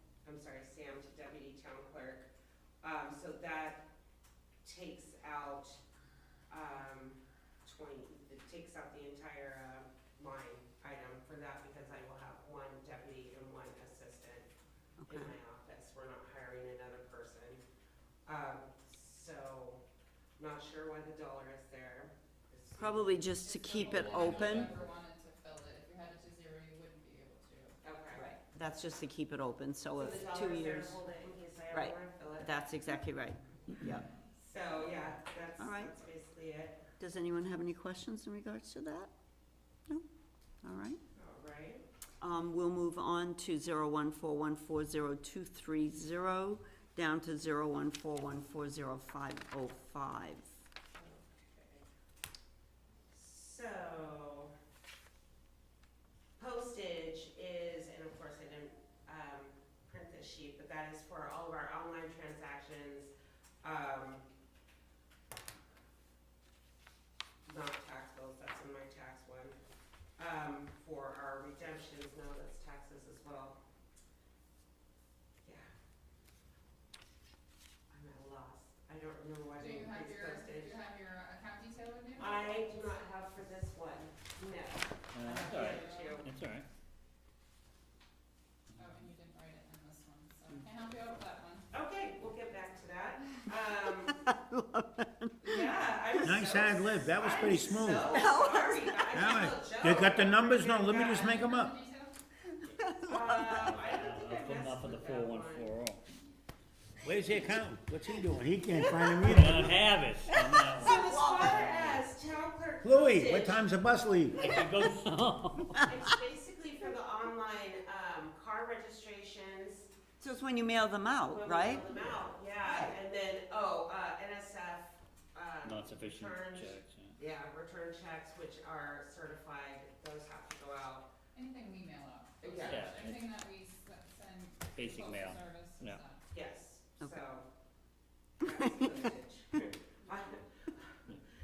Um, so that takes out, um, twenty, it takes out the entire, uh, line item for that because I will have one deputy and one assistant in Okay, my office. We're not hiring another person. Um, so, not sure why the dollar is there. It's- probably just to keep it open, If you ever wanted to fill it, if you had it to zero, you wouldn't be able to. Okay. that's just to keep it open, so So if the dollar two is there to years, hold it in case I Right. ever wanna fill it. that's exactly right, yep. So, yeah, that's, All right. that's basically it. Does anyone have any questions in regards to that? No, all right. All right. Um, we'll move on to zero one four one four zero two three zero, down to zero one four one four zero five oh five. So, postage is, and of course I didn't, um, print this sheet, but that is for all of our online transactions, um, not tax bills, that's in my tax one, um, for our redemptions, no, that's taxes as well. Yeah. I'm at a loss, I don't remember why I Do you didn't have increase your, do postage. you have your uh, account detail in there? I do not have for this one, no. I Uh, have it's the all other right. two. It's all right. Oh, and you didn't write it in this one, so I can help you out with that one. Okay, we'll get back to that. Um, yeah, I'm so. Nice ad lib. That was pretty smooth. I'm so sorry, I Yeah, feel You got the joked. numbers? No, let me just Yeah. make them up. Account detail? Um, I don't think I Nothing, messed not for the with four that one one. four oh. Where's the accountant? What's he doing? He can't find him either. Don't have it. on that one. So as far as town clerk Louis, what postage, time's the bus leave? If you go- It's basically for the online, um, car registrations, So it's when you mail them out, when we Oh, right? mail them out, yeah, and then, oh, uh, NSF, um, Not sufficient Turns. checks, yeah. Yeah, return checks which are certified, those have to go out. Anything we mail out. Yeah. Yeah. Anything that we s- send. Basic postal mail. service is Yeah. that. Yes, so. Okay. that's postage.